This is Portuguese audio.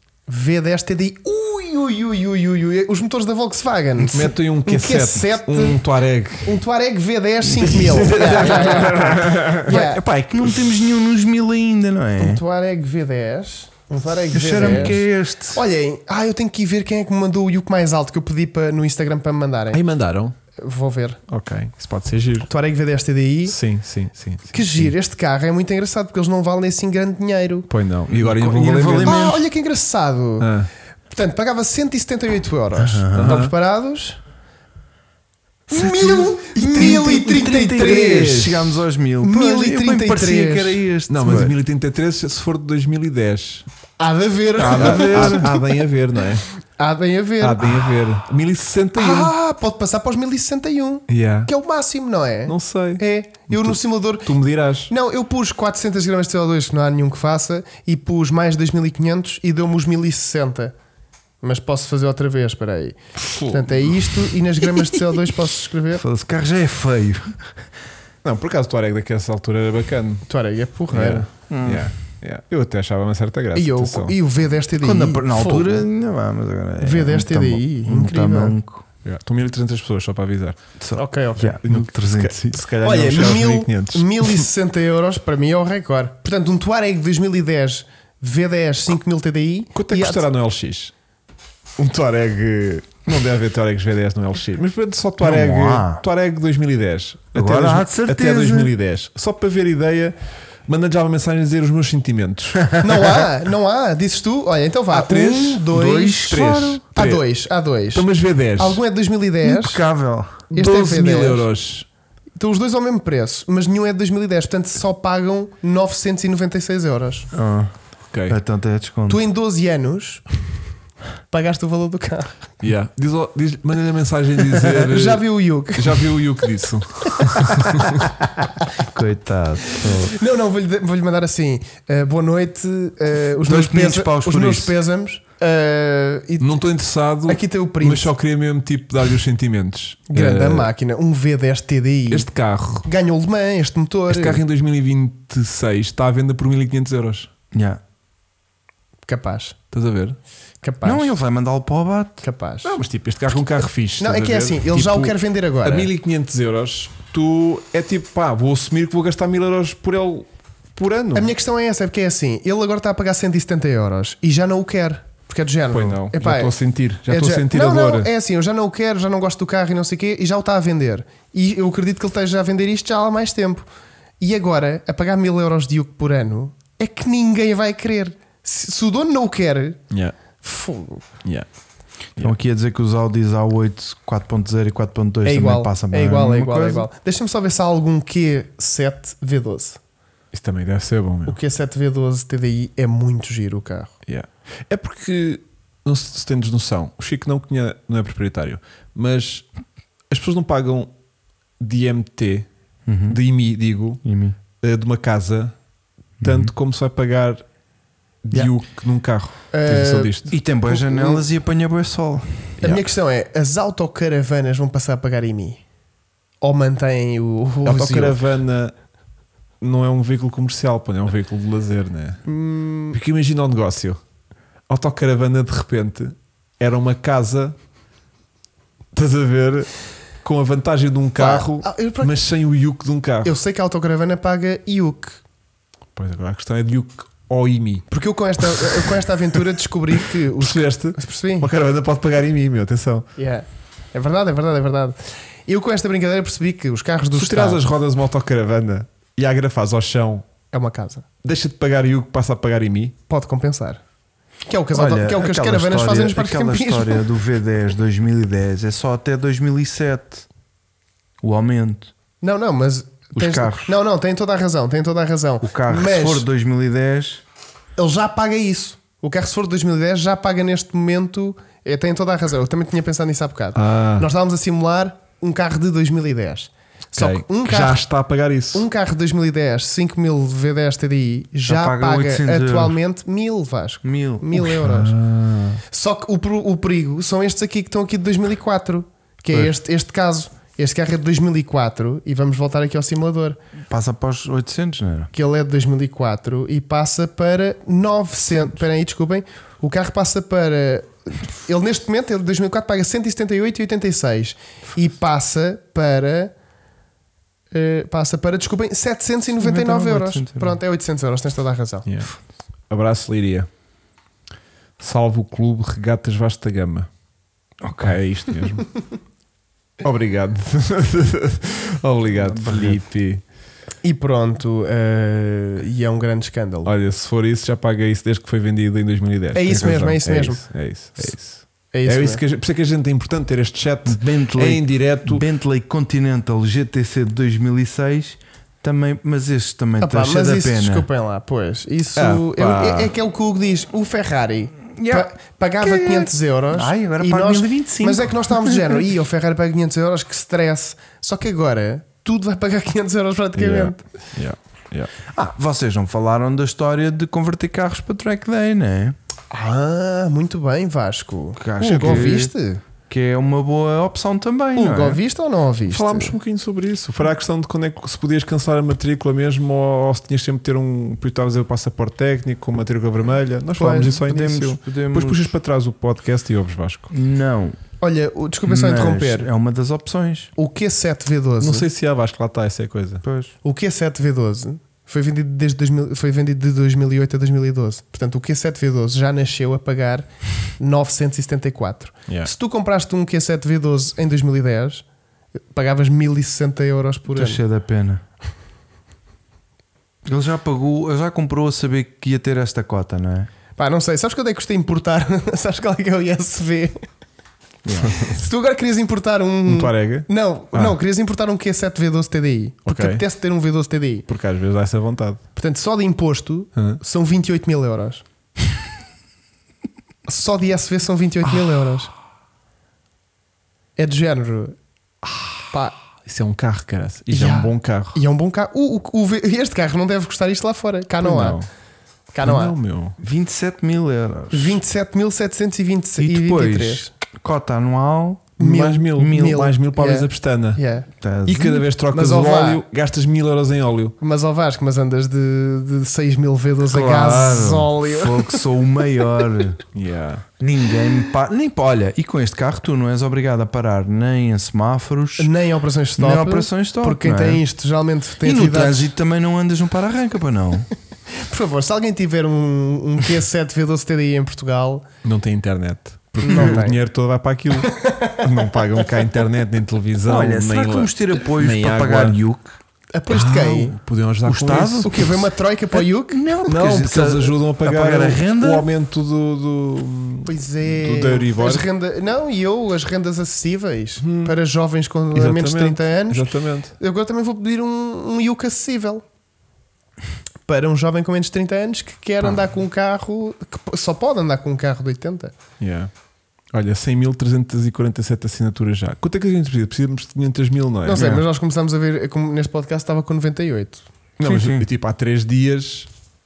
V10 TDI. é Ui, ui, ui, ui, ui, ui. Os motores da Volkswagen. Metem um Q7, Q7. um Touareg. Um Touareg V10 5000. yeah, yeah, yeah. Ué, Yeah. epá, é que não temos nenhum nos mil ainda, não Um é? Touareg V10. Um Touareg Eu cheiro-me que V10. é este. Olhem, ah, eu tenho que ir ver quem é que me mandou o Yuke mais alto que eu pedi para, no Instagram para me mandarem. Aí mandaram. Vou ver. Ok, isso pode ser giro. Touareg V10 TDI. Sim, sim, sim. sim Que sim. giro, este carro é muito engraçado porque eles não valem assim grande dinheiro. Pois não. E agora E ainda vou ainda vou valer ler mesmo. Ah, olha que engraçado. Ah, Portanto, pagava 178 euros. Estão preparados? Mil, mil e trinta e três. Chegámos aos mil. Mil Pois, e eu bem trinta e parecia três. que era este. Não, mas Bem. o 1083, se for de 2010, Há de haver. há, há, há bem a ver, não é? Há bem a ver. Há bem a ver. 1061. Ah, pode passar para os 1061. Yeah. Que é o máximo, não é? Não sei. É. Eu no simulador. Tu me dirás. Não, eu pus 400 gramas de CO2, que não há nenhum que faça, e pus mais 2500 e deu-me os 1060. Mas posso fazer outra vez, espera aí. Portanto, é isto, e nas gramas de CO2 posso escrever. Foda-se, o carro já é feio. Não, por acaso o Touareg daqui a essa altura era bacana. Tuareg é porreiro. Yeah, yeah. Eu até achava uma certa graça. E, eu- É, atenção. e o V10 TDI. Quando na, na Fogo. altura, ainda vá, mas agora é. V10 um tamo- TDI, um incrível. tamanco. Yeah. Estão 1300 pessoas, só para avisar. Só. Ok, ok. Yeah, 1300. Se calhar Olha, Olha, não mil... mil, 1500. 1060 euros para mim é o recorde. Portanto, um Touareg 2010 V10 5000 TDI. Quanto é e que há- custará no LX? Um Touareg. Não deve haver Touaregs V10 no LX, mas pronto, só Touareg, Não há. Touareg 2010. Agora dois- há de certeza. até 2010. Só para ver ideia, manda já uma mensagem a dizer os meus sentimentos. Não há, não há. Dizes tu? Olha, então vá. Há três, um, dois, dois, três, claro. Há três. dois, há dois. Então, mas V10. Algum é de 2010. Impecável. Este é 12 mil V10. euros. Estão os dois ao mesmo preço, mas nenhum é de 2010. Portanto, só pagam 996 euros. Ah, Ok. então até desconto. Tu em 12 anos pagaste o valor do carro. Yeah. Diz, ao- diz, manda-lhe a mensagem a dizer. eh, Já viu o Yuke? Já viu o Yuke disso? Coitado. pô. Não, não, vou-lhe vou-lhe mandar assim. eh, boa noite, eh, os, Dois meus, quinhentos pesa- paus os por meus isso. pésames. eh, e Não estou interessado, aqui tem o print. mas só queria mesmo tipo dar-lhe os sentimentos. Grande Eh, máquina, um V10 TDI. Este é carro, Ganhou o Le Mans, este motor. É este carro em 2026 está à venda por 1500 euros. Yeah. Capaz. Estás a ver? Capaz. Não, ele vai mandá-lo para o abate. Capaz. Não, mas tipo, este carro é um carro fixe. Não, é estás a que é ver? assim, ele já o Tipo, quer vender agora. A 1500 euros, tu é tipo, pá, vou assumir que vou gastar 1000 euros por ele por ano. A minha questão é essa, é porque é assim, ele agora está a pagar 170 euros e já não o quer, porque é do género. Pois não, Epá, já estou a sentir, já é estou do a género. sentir não, agora. Não, é assim, eu já não o quero, já não gosto do carro e não sei o quê, e já o está a vender. E eu acredito que ele esteja a vender isto já há mais tempo. E agora, a pagar mil euros de Uke por ano, é que ninguém vai querer. Se, se o dono não o quer, Yeah, fogo. yeah. Estão aqui a dizer que os Audis A8 4.0 e 4.2 é também igual, passam para é igual, a mesma é igual, é coisa. igual. Deixa-me só ver se há algum Q7 V12. Isso também deve ser bom, O meu. Q7 V12 TDI é muito giro o carro. Yeah. É porque, não sei se tens noção, o Chico não, conhe- não é proprietário, mas as pessoas não pagam DMT, Uhum. de IMI, digo, E mim? eh, de uma casa, tanto como se vai pagar de Yeah. Uke num carro. Eh, Tens noção disto? E tem boas O- janelas e apanha boa sol. A Yeah. minha questão é: as autocaravanas vão passar a pagar em mim? Ou mantêm o, o A autocaravana não é um veículo comercial, pô, é um veículo de lazer, né? Hum, Porque imagina o negócio: a autocaravana de repente era uma casa, estás a ver, com a vantagem de um carro, ah, eu, por- mas sem o Yuke de um carro. eu sei que a autocaravana paga IUC. Pois agora a questão é de Yuke ou IMI. Porque eu com esta, eu com esta aventura descobri que os. Percebeste? Percebi? Uma caravana pode pagar em mim, meu, atenção. Yeah. É verdade, é verdade, é verdade. Eu com esta brincadeira percebi que os carros do Se tu tiras Estado as rodas de uma autocaravana e a agrafas ao chão, é uma casa. deixa de pagar Yuke, passa a pagar em mim. Pode compensar. Que é o que as, auto- que é o que as aquela caravanas história- fazem nos parques de Aquela campismo. história do V10 2010 é só até 2007 o aumento. Não, não, mas. Os tens- carros. Não, não, tem toda a razão, tem toda a razão. O carro, mas se for 2010, ele já paga isso. O carro, se for de 2010, já paga neste momento. eh, Tem toda a razão. Eu também tinha pensado nisso há bocado. Ah. Nós estávamos a simular um carro de 2010. Só Ok, que um que já carro, está a pagar isso. um carro de 2010, 5000 V10 TDI, já, Já paga paga, 800 euros. Ah. atualmente 1000 Vasco. mil. 1000 euros. Só que o, pro- o perigo são estes aqui que estão aqui de 2004, que é Pois. este, este caso. Este carro é de 2004 e vamos voltar aqui ao simulador Passa para os 800, não era? que ele é de 2004 e passa para 900. Espera aí, desculpem. O carro passa para. Ele neste momento, ele de 2004, paga 178,86 e passa para. eh, passa para, desculpem, 799 euros. 800 euros. Pronto, é 800 euros, tens toda a razão. Yeah. Abraço, Liria. Salvo o Clube Regatas Vasta Gama. Ok, é isto mesmo. Obrigado. Obrigado, Felipe. E pronto, eh, e é um grande escândalo. Olha, se for isso, já paga isso desde que foi vendido em 2010. É Tens isso mesmo, razão. é isso mesmo. é isso, é isso. É É isso, isso que a gente- por isso é que a gente é importante ter este chat Bentley, em direto. Bentley Continental GTC de 2006, também, mas este também Ah, pá, está Então, cheio mas da isso, pena. desculpem lá, pois. Isso Ah, eu- pá. é, é aquele que o Hugo diz: o Ferrari Yeah. pa- pagava Que- é? 500 euros. Ai, agora e paga nós, 1025. Mas é que nós estávamos de género: e o Ferrari paga 500 euros, que stress. Só que agora tudo vai pagar 500 euros Yeah, praticamente. yeah, yeah. Ah, vocês não falaram da história de converter carros para track day, não é? Ah, muito bem, Vasco. Que acho Hugo, que- ouviste? Que é uma boa opção também, Hugo, não é? ouviste ou não ouviste? Falámos um bocadinho sobre isso. Fará a questão de quando é que se podias cancelar a matrícula mesmo ou, ou se tinhas sempre de ter um. Porque estavas a dizer o passaporte técnico com matrícula vermelha. Nós falámos isso ao início. podemos... Depois puxas para trás o podcast e ouves Vasco. Não. Olha, o- desculpa só mas interromper. É uma das opções. O Q7V12. Não sei se há Vasco, lá está, essa é a coisa. Pois. O Q7V12 foi vendido, desde 2000 foi vendido de 2008 a 2012. Portanto, o é Q7V12 já nasceu a pagar 974. Yeah. Se tu compraste um Q7V12 em 2010, pagavas 1060 euros por Está ano. cheio da pena. Ele já pagou, ele já comprou a saber que ia ter esta cota, não é? Pá, não sei. Sabes quando é que custa importar? Sabes qual é que é o ISV? Se tu agora querias importar um. Um Tuarega, não, Ah. não, querias importar um Q7V12 TDI. Porque Ok. apetece ter um V12 TDI. porque às vezes há essa vontade. Portanto, só de imposto Hã? são 28 mil euros. Só de SV são 28 mil Ah. euros. É de género. Pá, Isso é um carro, cara. Isso é um Yeah. bom carro. e é um bom carro. O- o- o V- este carro não deve custar isto lá fora. Cá não, há. Cá não, há. meu. 27 mil euros. 27.723. E depois, cota anual, tá Mil. mais mil, Mil. mais mil para Yeah. a pestana. Yeah. Estás- E cada vez trocas Mas, o ó, vá. óleo, gastas mil euros em óleo. Mas ao Vasco, mas andas de, de 6 mil V12 a Claro. gás, óleo. Fogo, sou o maior. Ninguém me pa... nem pa- Olha, e com este carro tu não és obrigado a parar nem em semáforos, Nem operações stop. nem em operações stop. Porque quem não é? tem isto geralmente tem e no atividades. trânsito também não andas num para-arranca, para não. Por favor, se alguém tiver um, um Q7 V12 TDI em Portugal, Não tem internet. Porque Não o tem. dinheiro todo vai para aquilo. não pagam cá internet, nem televisão, Olha, nem será que um lá. vamos ter apoios nem para água. pagar Yuk? apoios de quem? Ah, Podiam ajudar O com Estado? isso. é O que? Vem uma troika para o Yuk? Não, porque, Não, a gente- porque eles ajudam a pagar, pagar a o- renda? o aumento do. do- Pois é. Do da Euribor. As renda, não, e eu, as rendas acessíveis para jovens com menos de Hum. Exatamente. 30 anos. Exatamente. Eu agora também vou pedir um, um Yuke acessível para um jovem com menos de 30 anos que quer andar com um carro que p- só pode andar com um carro de 80. Yeah. Olha, 100.347 assinaturas já. Quanto é que a gente precisa? Precisamos de 500 mil, não é? Não sei, É. mas nós começámos a ver, como neste podcast estava com 98. Não, Sim, mas sim. eu, tipo, há 3 dias